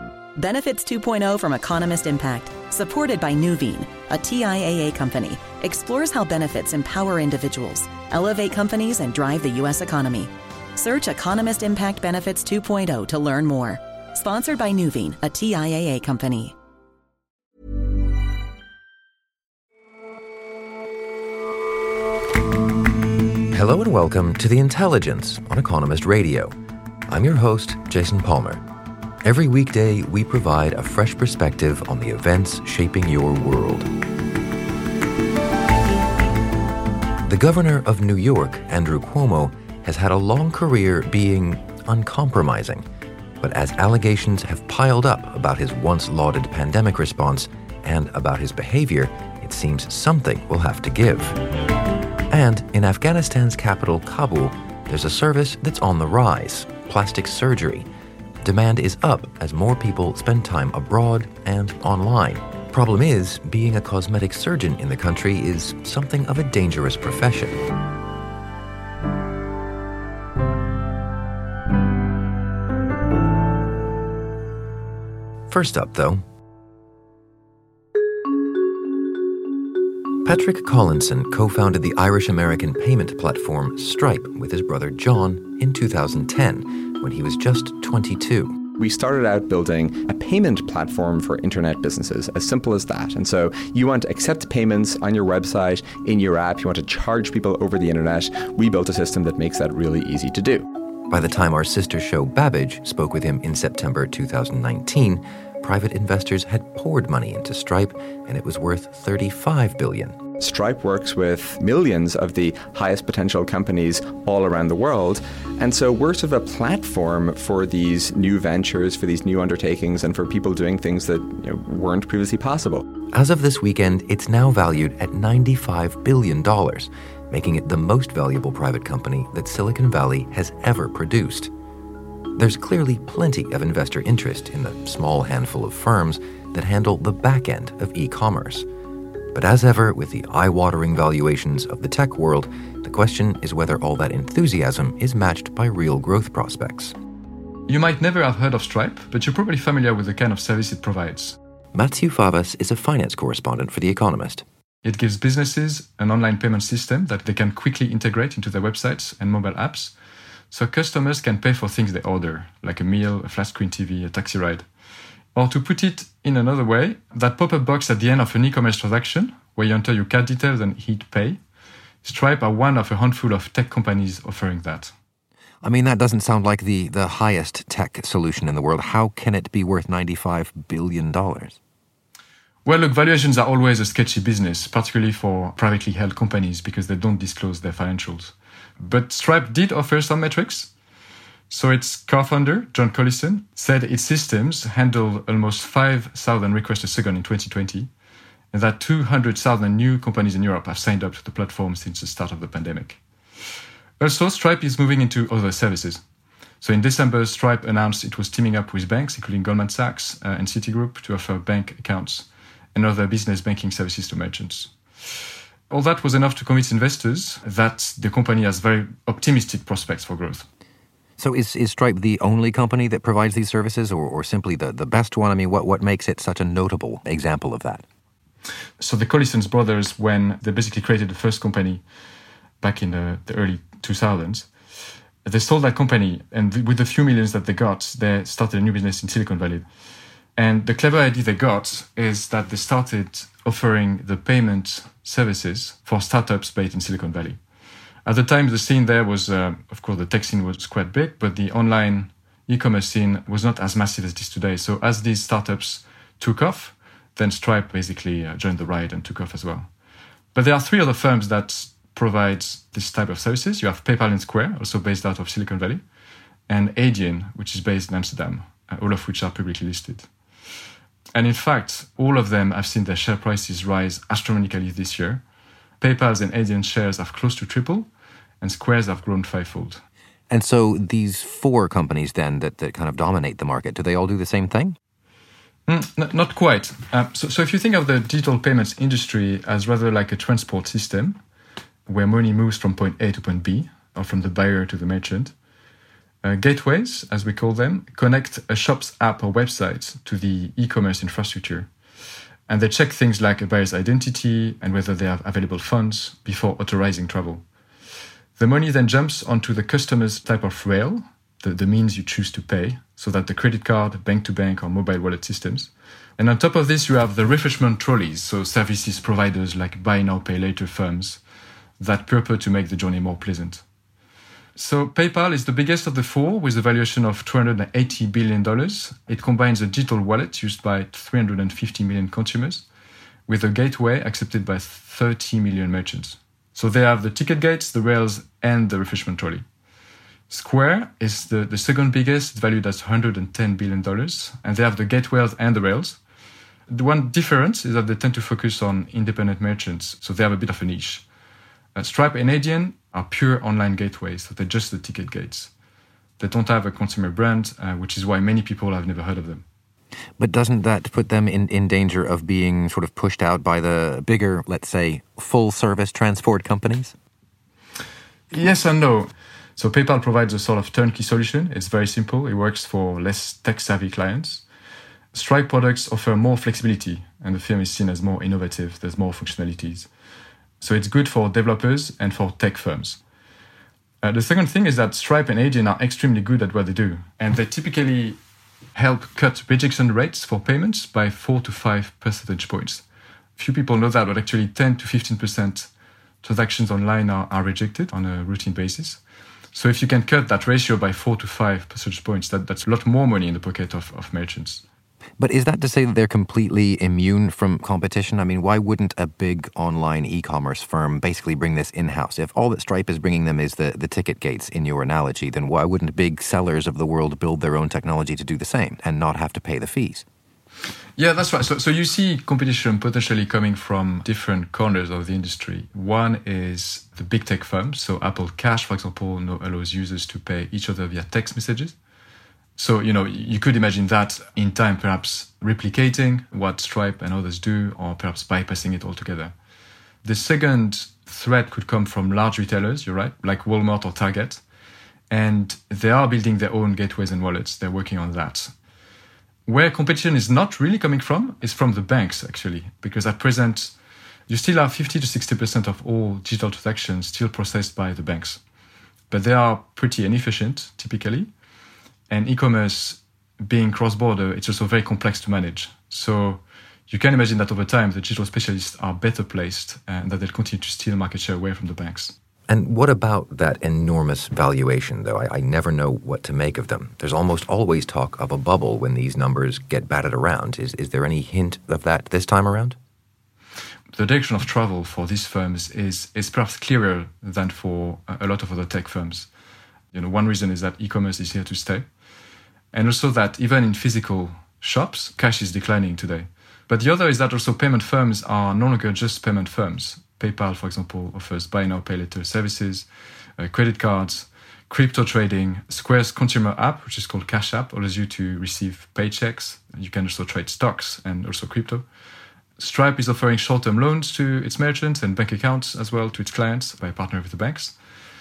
Benefits 2.0 from Economist Impact, supported by Nuveen, a TIAA company, explores how benefits empower individuals, elevate companies, and drive the U.S. economy. Search Economist Impact Benefits 2.0 to learn more. Sponsored by Nuveen, a TIAA company. Hello and welcome to The Intelligence on Economist Radio. I'm your host, Jason Palmer. Every weekday, we provide a fresh perspective on the events shaping your world. The governor of New York, Andrew Cuomo, has had a long career being uncompromising. But as allegations have piled up about his once lauded pandemic response and about his behavior, it seems something will have to give. And in Afghanistan's capital, Kabul, there's a service that's on the rise plastic surgery. Demand is up as more people spend time abroad and online. Problem is, being a cosmetic surgeon in the country is something of a dangerous profession. First up, though, Patrick Collison co founded the Irish American payment platform Stripe with his brother John in 2010 when he was just 22. We started out building a payment platform for internet businesses, as simple as that. And so you want to accept payments on your website, in your app, you want to charge people over the internet. We built a system that makes that really easy to do. By the time our sister show Babbage spoke with him in September 2019, private investors had poured money into Stripe and it was worth 35 billion. Stripe works with millions of the highest potential companies all around the world. And so we're sort of a platform for these new ventures, for these new undertakings, and for people doing things that you know, weren't previously possible. As of this weekend, it's now valued at $95 billion, making it the most valuable private company that Silicon Valley has ever produced. There's clearly plenty of investor interest in the small handful of firms that handle the back end of e commerce. But as ever, with the eye watering valuations of the tech world, the question is whether all that enthusiasm is matched by real growth prospects. You might never have heard of Stripe, but you're probably familiar with the kind of service it provides. Mathieu Favas is a finance correspondent for The Economist. It gives businesses an online payment system that they can quickly integrate into their websites and mobile apps so customers can pay for things they order, like a meal, a flat screen TV, a taxi ride. Or to put it in another way, that pop up box at the end of an e commerce transaction, where you enter your card details and hit pay, Stripe are one of a handful of tech companies offering that. I mean, that doesn't sound like the, the highest tech solution in the world. How can it be worth $95 billion? Well, look, valuations are always a sketchy business, particularly for privately held companies because they don't disclose their financials. But Stripe did offer some metrics. So its co-founder, John Collison, said its systems handled almost 5,000 requests a second in 2020, and that 200,000 new companies in Europe have signed up to the platform since the start of the pandemic. Also, Stripe is moving into other services. So in December, Stripe announced it was teaming up with banks, including Goldman Sachs uh, and Citigroup, to offer bank accounts and other business banking services to merchants. All that was enough to convince investors that the company has very optimistic prospects for growth. So is, is Stripe the only company that provides these services or, or simply the, the best one? I mean, what, what makes it such a notable example of that? So the Collison's brothers, when they basically created the first company back in the, the early 2000s, they sold that company and with the few millions that they got, they started a new business in Silicon Valley. And the clever idea they got is that they started offering the payment services for startups based in Silicon Valley. At the time, the scene there was, uh, of course, the tech scene was quite big, but the online e-commerce scene was not as massive as it is today. So as these startups took off, then Stripe basically uh, joined the ride and took off as well. But there are three other firms that provide this type of services. You have PayPal and Square, also based out of Silicon Valley, and Adyen, which is based in Amsterdam, uh, all of which are publicly listed. And in fact, all of them have seen their share prices rise astronomically this year. PayPal's and Adyen shares have close to triple, and Square's have grown fivefold. And so these four companies then that, that kind of dominate the market, do they all do the same thing? Mm, not quite. Uh, so, so if you think of the digital payments industry as rather like a transport system, where money moves from point A to point B, or from the buyer to the merchant, uh, gateways, as we call them, connect a shop's app or website to the e-commerce infrastructure. And they check things like a buyer's identity and whether they have available funds before authorizing travel. The money then jumps onto the customer's type of rail, the, the means you choose to pay, so that the credit card, bank to bank, or mobile wallet systems. And on top of this, you have the refreshment trolleys, so services providers like buy now, pay later firms that purport to make the journey more pleasant. So PayPal is the biggest of the four with a valuation of $280 billion. It combines a digital wallet used by 350 million consumers with a gateway accepted by 30 million merchants. So they have the ticket gates, the rails, and the refreshment trolley. Square is the, the second biggest, valued at $110 billion, and they have the gateways and the rails. The one difference is that they tend to focus on independent merchants, so they have a bit of a niche. Uh, Stripe and Adyen are pure online gateways, so they're just the ticket gates. They don't have a consumer brand, uh, which is why many people have never heard of them. But doesn't that put them in, in danger of being sort of pushed out by the bigger, let's say, full service transport companies? Yes and no. So PayPal provides a sort of turnkey solution. It's very simple. It works for less tech savvy clients. Stripe products offer more flexibility, and the firm is seen as more innovative. There's more functionalities. So it's good for developers and for tech firms. Uh, the second thing is that Stripe and Adyen are extremely good at what they do, and they typically help cut rejection rates for payments by four to five percentage points. Few people know that, but actually 10 to 15% transactions online are, are rejected on a routine basis. So if you can cut that ratio by four to five percentage points, that, that's a lot more money in the pocket of, of merchants. But is that to say that they're completely immune from competition? I mean, why wouldn't a big online e commerce firm basically bring this in house? If all that Stripe is bringing them is the, the ticket gates in your analogy, then why wouldn't big sellers of the world build their own technology to do the same and not have to pay the fees? Yeah, that's right. So, so you see competition potentially coming from different corners of the industry. One is the big tech firms. So Apple Cash, for example, now allows users to pay each other via text messages. So, you know, you could imagine that in time perhaps replicating what Stripe and others do, or perhaps bypassing it altogether. The second threat could come from large retailers, you're right, like Walmart or Target. And they are building their own gateways and wallets. They're working on that. Where competition is not really coming from is from the banks, actually, because at present, you still have 50 to 60% of all digital transactions still processed by the banks. But they are pretty inefficient, typically. And e commerce being cross border, it's also very complex to manage. So you can imagine that over time, the digital specialists are better placed and that they'll continue to steal market share away from the banks. And what about that enormous valuation, though? I, I, never know what to make of them. There's almost always talk of a bubble when these numbers get batted around. Is, is there any hint of that this time around? The direction of travel for these firms is, is perhaps clearer than for a lot of other tech firms. You know, one reason is that e-commerce is here to stay, and also that even in physical shops, cash is declining today. But the other is that also payment firms are no longer just payment firms. PayPal, for example, offers buy now, pay later services, uh, credit cards, crypto trading. Square's consumer app, which is called Cash App, allows you to receive paychecks. You can also trade stocks and also crypto. Stripe is offering short term loans to its merchants and bank accounts as well to its clients by partnering with the banks.